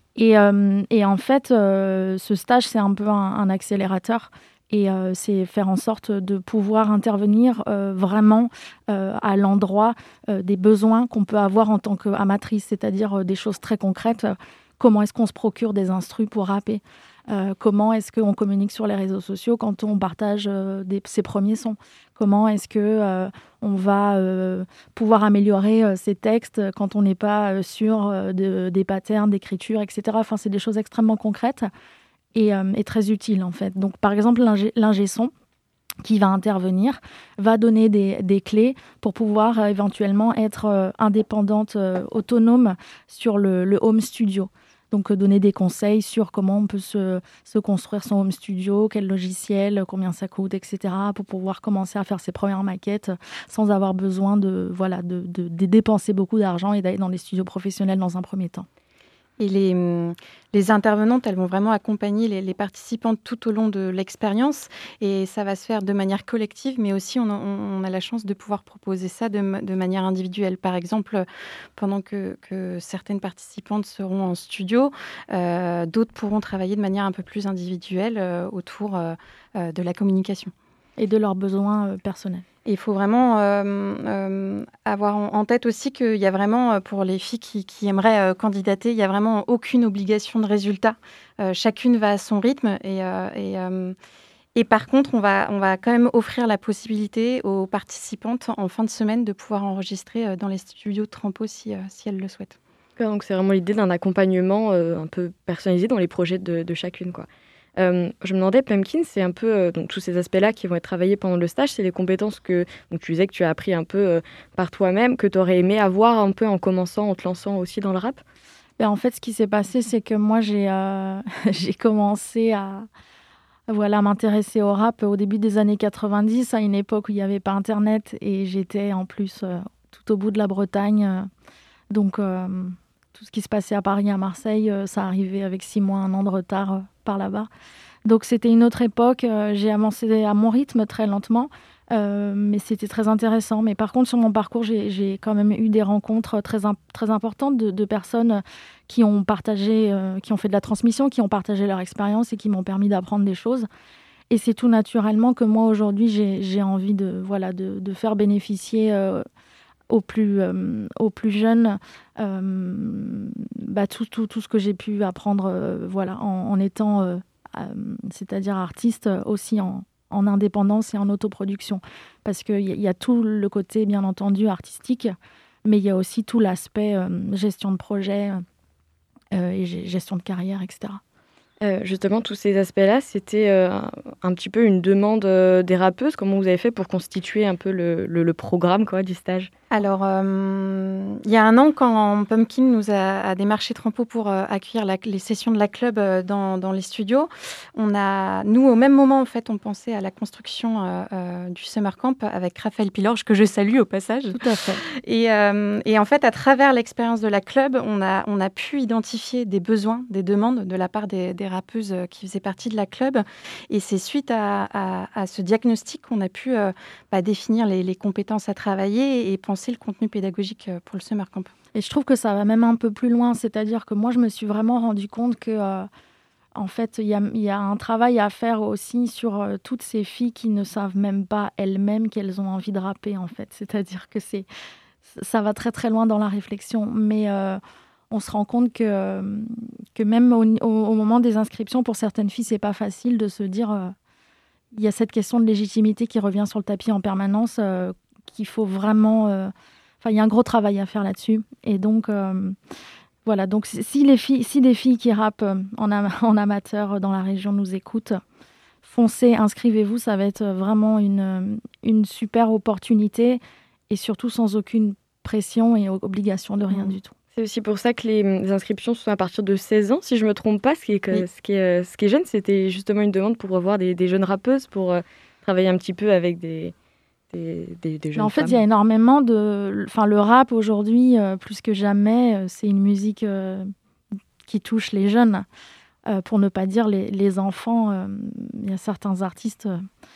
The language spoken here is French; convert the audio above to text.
Euh, et, en fait, ce stage, c'est un peu un, accélérateur et c'est faire en sorte de pouvoir intervenir vraiment à l'endroit des besoins qu'on peut avoir en tant qu'amatrice, c'est-à-dire des choses très concrètes. Comment est-ce qu'on se procure des instrus pour rapper? Euh, comment est-ce qu'on communique sur les réseaux sociaux quand on partage euh, ses premiers sons? Comment est-ce que euh, va pouvoir améliorer ses textes quand on n'est pas sûr des patterns d'écriture, etc. Enfin, c'est des choses extrêmement concrètes et, très utiles en fait. Donc, par exemple, l'ingé son qui va intervenir va donner des, clés pour pouvoir éventuellement être indépendante, autonome sur le home studio. Donc, euh, donner des conseils sur comment on peut se, construire son home studio, quel logiciel, combien ça coûte, etc., pour pouvoir commencer à faire ses premières maquettes sans avoir besoin de, voilà, de dépenser beaucoup d'argent et d'aller dans des studios professionnels dans un premier temps. Et les, hum, les, intervenantes, elles vont vraiment accompagner les, les participantes tout au long de l'expérience. Et ça va se faire de manière collective, mais aussi on, a la chance de pouvoir proposer ça de, manière individuelle. Par exemple, pendant que, que, certaines participantes seront en studio, euh, d'autres pourront travailler de manière un peu plus individuelle euh, autour euh, de la communication. Et de leurs besoins personnels. Il faut vraiment euh, euh, avoir en tête aussi qu'il y a vraiment, euh, pour les filles qui, aimeraient candidater, il n'y a vraiment aucune obligation de résultat. chacune va à son rythme et, par contre, on va, on va quand même offrir la possibilité aux participantes en fin de semaine de pouvoir enregistrer dans les studios de Trampo si, si elles le souhaitent. Donc c'est vraiment l'idée d'un accompagnement un peu personnalisé dans les projets de, de chacune. quoi. Euh, je me demandais, Pumpkin, c'est un peu euh, donc tous ces aspects-là qui vont être travaillés pendant le stage, c'est des compétences que donc, tu disais que tu as appris un peu euh, par toi-même, que tu aurais aimé avoir un peu en commençant, en te lançant aussi dans le rap? Ben, En fait, ce qui s'est passé, c'est que moi, j'ai j'ai commencé à voilà, m'intéresser au rap au début des années 90, à une époque où il n'y avait pas Internet, et j'étais en plus tout au bout de la Bretagne. donc, tout ce qui se passait à Paris, à Marseille, ça arrivait avec six mois, un an de retard là-bas. Donc c'était une autre époque. Euh, j'ai avancé à mon rythme très lentement. Euh, mais c'était très intéressant. Mais par contre, sur mon parcours, j'ai quand même eu des rencontres très, très importantes de, personnes qui ont partagé, euh, qui ont fait de la transmission, qui ont partagé leur expérience et qui m'ont permis d'apprendre des choses. Et c'est tout naturellement que moi, aujourd'hui, j'ai envie de, voilà, de, faire bénéficier aux, plus, aux plus jeunes bah, tout, tout, tout, ce que j'ai pu apprendre voilà, en, en étant euh, c'est-à-dire artiste aussi en, indépendance et en autoproduction. Parce qu'il y, y, a tout le côté, bien entendu, artistique, mais il y a aussi tout l'aspect euh, gestion de projet, et gestion de carrière, etc. Euh, justement, tous ces aspects-là, c'était euh, un petit peu une demande euh, des rappeuses. Comment vous avez fait pour constituer un peu le, le programme quoi, du stage? Alors, euh, il y a un an, quand Pumpkin nous a, démarché Trampo pour accueillir les sessions de la club dans, les studios, on a, nous, au même moment, en fait, on pensait à la construction du Summer Camp avec Raphaël Pilorge, que je salue au passage. Tout à fait. Et, en fait, à travers l'expérience de la club, on a, on a pu identifier des besoins, des demandes de la part des, rappeuses qui faisaient partie de la club. Et c'est suite à, ce diagnostic qu'on a pu bah, définir les, compétences à travailler et penser le contenu pédagogique euh, pour le Summer Camp. Et je trouve que ça va même un peu plus loin, c'est-à-dire que moi, je me suis vraiment rendu compte que, euh, en fait, il y, a, un travail à faire aussi sur euh, toutes ces filles qui ne savent même pas elles-mêmes qu'elles ont envie de rapper, en fait. C'est-à-dire que c'est, ça va très très loin dans la réflexion, mais on se rend compte que, que même au, au, moment des inscriptions, pour certaines filles, c'est pas facile de se dire. il y a cette question de légitimité qui revient sur le tapis en permanence qu'il faut vraiment. Euh, enfin, il y a un gros travail à faire là-dessus. Et donc, euh, voilà. Donc, si les filles, si des filles qui rappent euh, en, en amateur dans la région nous écoutent, foncez, inscrivez-vous. Ça va être vraiment une, une super opportunité et surtout sans aucune pression et obligation de rien mmh. du tout. C'est aussi pour ça que les inscriptions sont à partir de 16 ans, si je ne me trompe pas. Ce qui est, ce qui est, ce qui est jeune, c'était justement une demande pour revoir des, des jeunes rappeuses, pour travailler un petit peu avec des, des, jeunes En fait, il y a énormément de. Enfin, le rap aujourd'hui, euh, plus que jamais, euh, c'est une musique euh, qui touche les jeunes, pour ne pas dire les, les enfants. Il y a certains artistes